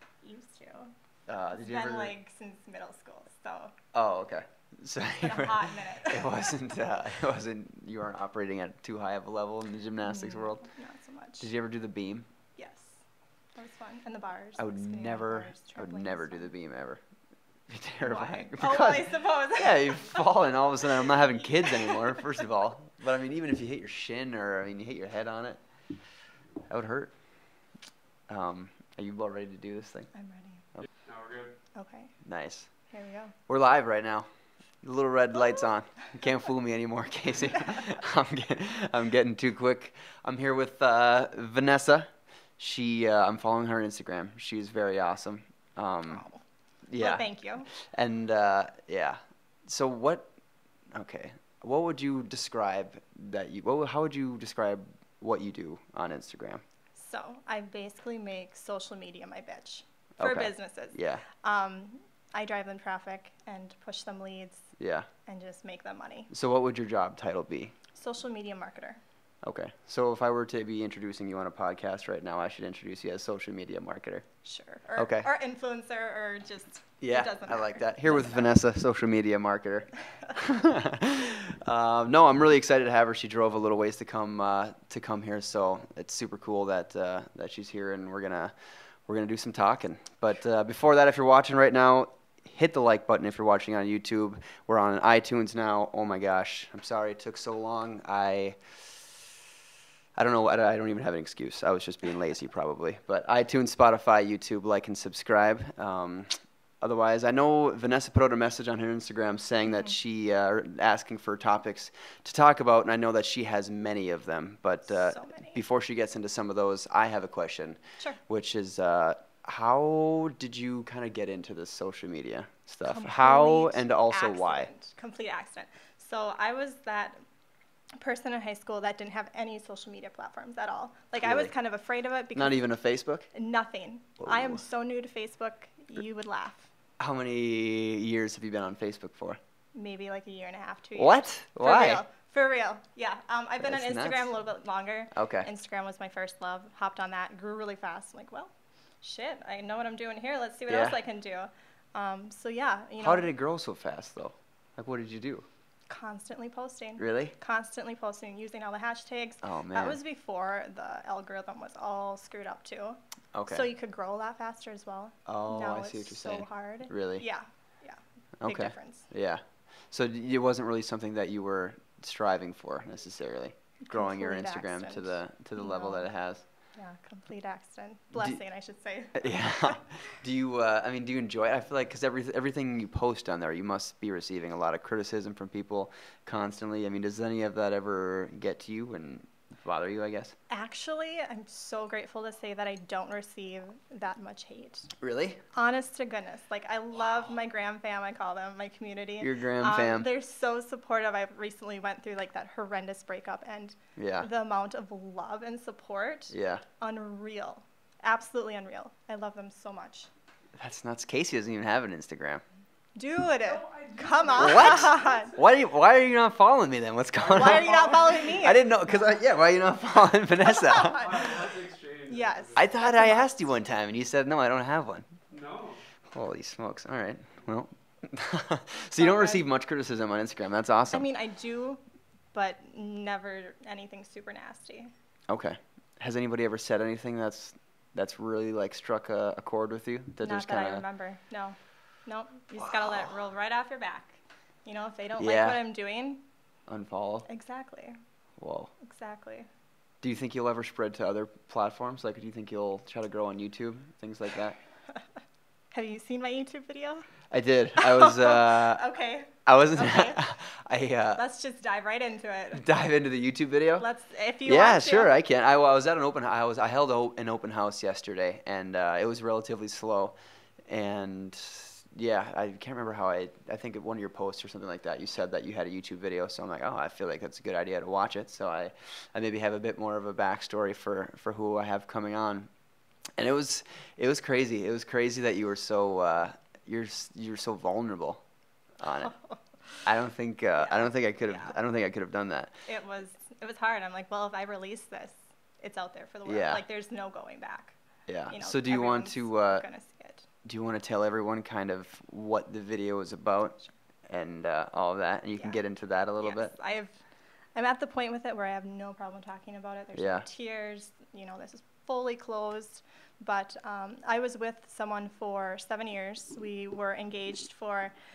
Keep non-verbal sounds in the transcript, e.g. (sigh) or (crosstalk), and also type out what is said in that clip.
Used to. Uh, did It's you been ever? like since middle school, so oh, okay. (laughs) So it's you been were- a hot minute. (laughs) it wasn't. Uh, it wasn't. You weren't operating at too high of a level in the gymnastics Mm. world. Mm-hmm. Not so much. Did you ever do the beam? Yes, that was fun. And the bars. I would spinning on never. bars, I would trampolines never was do the fun. beam ever. (laughs) It'd be Why? terrifying. (laughs) Oh, well, I suppose. (laughs) yeah, you fall and all of a sudden I'm not having kids anymore. First of all, but I mean, even if you hit your shin or I mean, you hit your head on it, that would hurt. Um, are you all ready to do this thing? I'm Oh. ready. No, we're good. Okay, Nice. here we go. We're live right now. The little red light's on. You can't fool me anymore, (laughs) Casey. I'm, get, I'm getting too quick. I'm here with uh, Vanessa. She, uh, I'm following her on Instagram. She's very awesome. Um, Oh. yeah. Well, thank you. And uh, yeah. So what? Okay. What would you describe that you? What, would- how would you describe what you do on Instagram? So I basically make social media my bitch for Okay. businesses. Yeah. Um, I drive them traffic and push them leads Yeah. and just make them money. So what would your job title be? Social media marketer. Okay. So if I were to be introducing you on a podcast right now, I should introduce you as social media marketer. Sure. Or, Okay. Or influencer, or just. it Yeah, doesn't I like matter. that. Here with Vanessa, social media marketer. (laughs) (laughs) um, no, I'm really excited to have her. She drove a little ways to come uh, to come here, so it's super cool that uh, that she's here, and we're gonna we're gonna do some talking. But uh, before that, if you're watching right now, hit the like button. If you're watching on YouTube, we're on iTunes now. Oh my gosh, I'm sorry it took so long. I I don't know. I I don't even have an excuse. I was just being lazy, probably. But iTunes, Spotify, YouTube, like and subscribe. Um, otherwise, I know Vanessa put out a message on her Instagram saying that Mm-hmm. she uh, asking for topics to talk about, and I know that she has many of them. But uh, So many. before she gets into some of those, I have a question, Sure. which is. Uh, how did you kind of get into this social media stuff? Complete How and also why? accident. Complete accident. So I was that person in high school that didn't have any social media platforms at all. Like I was Really? kind of afraid of it because Not even a Facebook? nothing. I Whoa. am so new to Facebook. You would laugh. How many years have you been on Facebook for? Maybe like a year and a half, two years. What? For Why? Real. For real. Yeah. Um, I've been That's on Instagram nuts. a little bit longer. Okay. Instagram was my first love. Hopped on that, grew really fast. I'm like, well, shit, I know what I'm doing here. Let's see what Yeah. else I can do. Um, so yeah, you know, How did it grow so fast though? Like what did you do? constantly posting, Really? constantly posting, using all the hashtags. Oh man. That was before the algorithm was all screwed up too. okay. So you could grow a lot faster as well. oh, now I see what it's you're so saying. hard. Really? Yeah, yeah. Big Okay. difference. Yeah. So d- it wasn't really something that you were striving for necessarily. Growing your Complete Instagram to accident. the to the level No. that it (laughs) has. (laughs) Yeah, complete accident. Blessing, I should say. Yeah. do you? Uh, I mean, do you enjoy it? I feel like because every everything you post on there, you must be receiving a lot of criticism from people constantly. I mean, does any of that ever get to you and bother you? I guess. (laughs) Actually, I'm so grateful to say that I don't receive that much hate. Really? Honest to goodness, like I love my gram fam. I call them my community. Your gram Um, fam. They're so supportive. I recently went through like that horrendous breakup, and Yeah. the amount of love and support, Yeah. unreal, absolutely unreal. I love them so much, That's nuts. Casey doesn't even have an Instagram. dude. come on. What? Why, do you, why are you not following me then? What's going (laughs) Why are on? you not following me? I didn't know, cause I, yeah, why are you not (laughs) following (laughs) Vanessa? Wow, let's exchange. Yes. I thought I asked you one time and you said no, I don't have one. No. Holy smokes! All right, well, (laughs) so you don't Okay. receive much criticism on Instagram. That's awesome. I mean, I do, but never anything super nasty. okay, has anybody ever said anything that's that's really like struck a, a chord with you? That Not just that I kind of remember. No. Nope. You just gotta let it roll right off your back. You know, if they don't Yeah. like what I'm doing, unfollow? exactly. Whoa. Exactly. Do you think you'll ever spread to other platforms? Like, do you think you'll try to grow on YouTube, things like that? Have you seen my YouTube video? I did. I (laughs) was. Uh, okay. I wasn't. Okay. (laughs) I uh, Let's just dive right into it. dive into the YouTube video. Let's if you yeah, want to. sure, I can. I, I was at an open. I was. I held o- an open house yesterday, and uh, it was relatively slow. And yeah, I can't remember how I. I think at one of your posts or something like that, you said that you had a YouTube video. So I'm like, oh, I feel like that's a good idea to watch it. So I, I maybe have a bit more of a backstory for for who I have coming on. And it was it was crazy. It was crazy that you were so uh, you're s- you're so vulnerable on it. I don't think uh, I don't think I could have Yeah. I don't think I could have done that. (laughs) It was it was hard. I'm like, well, if I release this, it's out there for the world. Yeah. Like there's no going back. Yeah. You know, so do you want everyone's to uh, gonna see it. do you want to tell everyone kind of what the video is about and uh, all of that, and you can Yeah. get into that a little Yes, bit. (laughs) I have. I'm at the point with it where I have no problem talking about it. There's Yeah. no tears. You know, this is fully closed. But um, I was with someone for seven years. We were engaged for